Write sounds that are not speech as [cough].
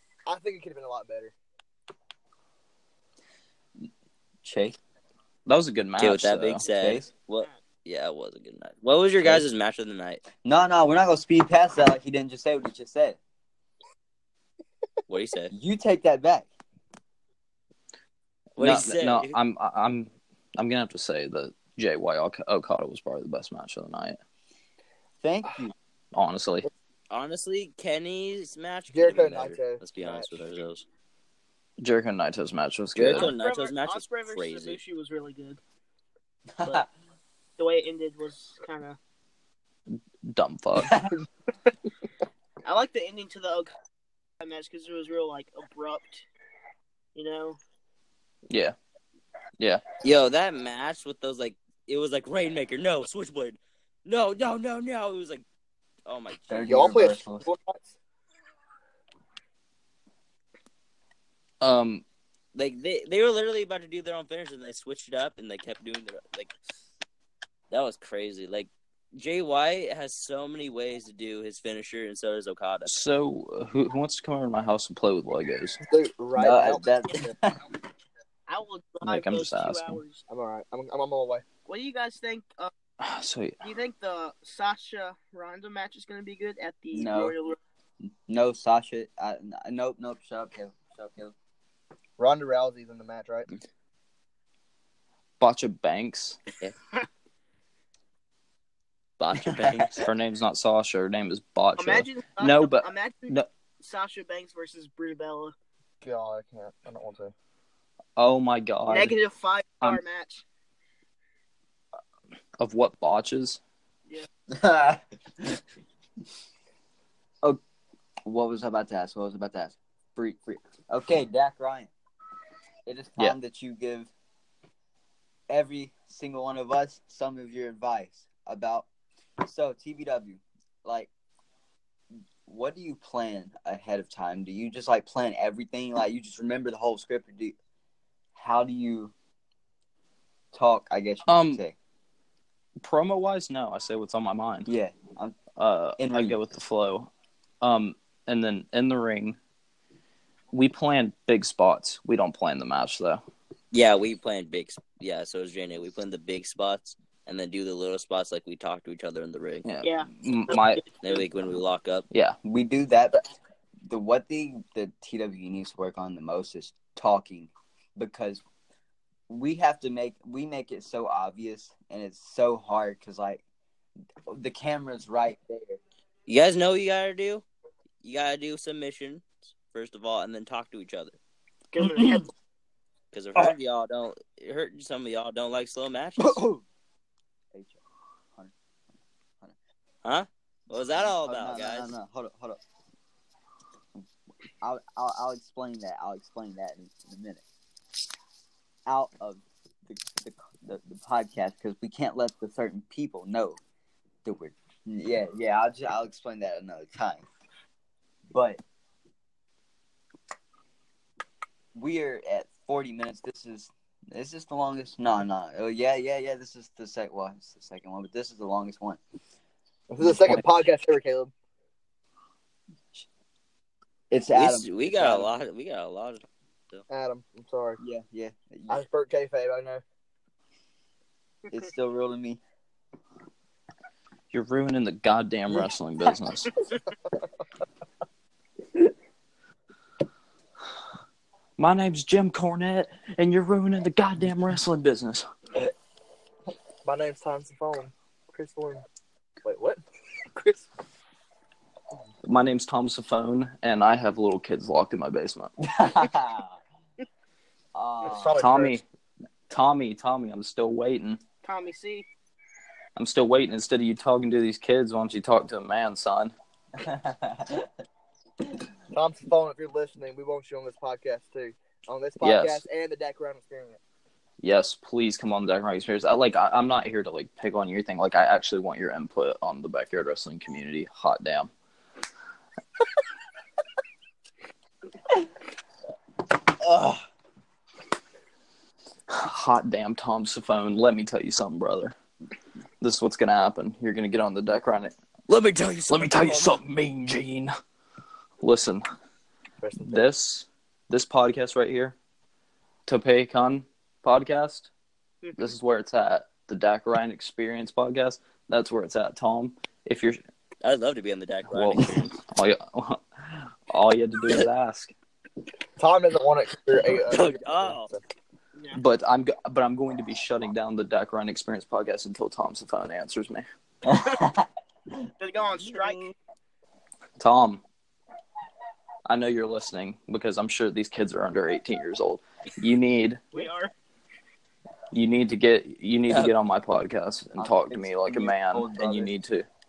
I think it could have been a lot better. Chase. That was a good match. Okay, with that though. being said, Chase? what? Yeah, it was a good night. What was your Chase? guys' match of the night? No, no, we're not gonna speed past that. Like he didn't just say what he just said. What do you [laughs] say? You take that back. What do no, you say? no, I'm I'm I'm gonna have to say that Jay White Ok- Okada was probably the best match of the night. Thank you. Honestly, Honestly, Kenny's match. could've Jericho been better. Naito Let's be honest with match. ourselves. Jericho and Naito's match Oh, was good. Jericho and Ospreay- Naito's match was Ospreay versus crazy. Ibushi was really [laughs] good. But- The way it ended was kind of. Dumb fuck. [laughs] I like the ending to the Okada match because it was real like abrupt. You know, yeah, Yo, that match with those like, it was like Rainmaker. No, Switchblade. No, no, no, no. It was like, oh my. Thirty Y'all play a reversals. four shots? um, Like they they were literally about to do their own finish, and they switched it up, and they kept doing their like. That was crazy. Like Jay White has so many ways to do his finisher, and so does Okada. so uh, who, who wants to come over to my house and play with Legos? [sighs] Dude, right No, now. that- I will drive Nick, I'm those just two asking. hours. I'm all right. I'm, I'm on my way. What do you guys think? Uh, so do you think the Sasha Ronda match is going to be good at the No. Royal? no, Sasha. I, n- nope, nope. Shut up, Caleb. Shut up, Caleb. Ronda Rousey's in the match, right? Botcha Banks. Botch bangs. [laughs] Her name's not Sasha. Her name is Botcha. Imagine Sasha, No, but- imagine no. Sasha Banks versus Brie Bella. God, I can't. I don't want to. oh my god! Negative five star I'm- match. Of what botches? oh, what was I about to ask? What was I about to ask? Free, free. Okay, Dak Ryan. It is time Yeah. that you give every single one of us some of your advice about. So TBW, like, what do you plan ahead of time? Do you just like plan everything? Like you just remember the whole script? Or do you, how do you talk? I guess you could Um, say. Promo wise, no. I say what's on my mind. Yeah. uh, In I ring. go with the flow. Um, and then in the ring, we plan big spots. We don't plan the match though. yeah, we planned big. sp- Yeah, so is Jane. We planned the big spots and then do the little spots like we talk to each other in the ring. Yeah, Yeah. [laughs] M- uh, my Then like when we lock up. yeah, we do that. But the what the the TWE needs to work on the most is talking, because we have to make we make it so obvious and it's so hard because like the camera's right there. You guys know what you gotta do. You gotta do submissions first of all, and then talk to each other. Give them a [clears throat] head- Because Oh. I've heard y'all don't. it Heard some of y'all don't [laughs] Oh, like slow matches. Hey, Joe. Huh? What was that all Oh, about, no, no, guys? No, no, hold up, hold up. I'll, I'll, I'll explain that. I'll explain that in, in a minute. Out of the the, the, the podcast because we can't let the certain people know that we're. Yeah, yeah. I'll just, I'll explain that another time. But we are at forty minutes. This is this is the longest. No, no. Oh, yeah, yeah, yeah. This is the second. Well, it's the second one, but this is the longest one. This is the second podcast ever, Caleb. It's We Adam. s- We, got Adam. a lot. We got a lot. Of, Adam, I'm sorry. Yeah, yeah. I just burnt kayfabe, I know. It's still [laughs] ruling me. [laughs] You're ruining the [laughs] goddamn wrestling business. My name's Jim Cornette, and you're ruining the goddamn wrestling business. My name's Tom Safone. Chris Warren. Wait, what? [laughs] Chris. My name's Tom Saffone, and I have little kids locked in my basement. Aw. Tommy, Tommy, Tommy, I'm still waiting. Tommy C. I'm still waiting. Instead of you talking to these kids, why don't you talk to a man, son? Tom Safone, if you're listening, we want you on this podcast too. On this podcast Yes. and the Dak Round Experience. Yes, please come on the Backyard Experience. I like. I, I'm not here to like pick on your thing. Like, I actually want your input on the backyard wrestling community. Hot damn. Ugh. Hot damn, Tom Saffone. Let me tell you something, brother. This is what's gonna happen. You're gonna get on the deck right it. Let me tell you. Let me tell you something, Mean Gene. Listen, Rest in peace. this this podcast right here, Topecon podcast. This is where it's at. The Dak Ryan Experience podcast. That's where it's at, Tom. If you're I'd love to be on the deck. well, Well, [laughs] all you all you had to do was ask. Tom doesn't want to experience. Oh. Yeah. But I'm go- but I'm going to be shutting down the Dak Ryan Experience podcast until Tom Saffone answers me. Did it go on strike? Tom, I know you're listening because I'm sure these kids are under 18 years old. You need We are. you need to get you need to Yeah. get on my podcast and I'm talk to me like a 16 man, old and brother. you need to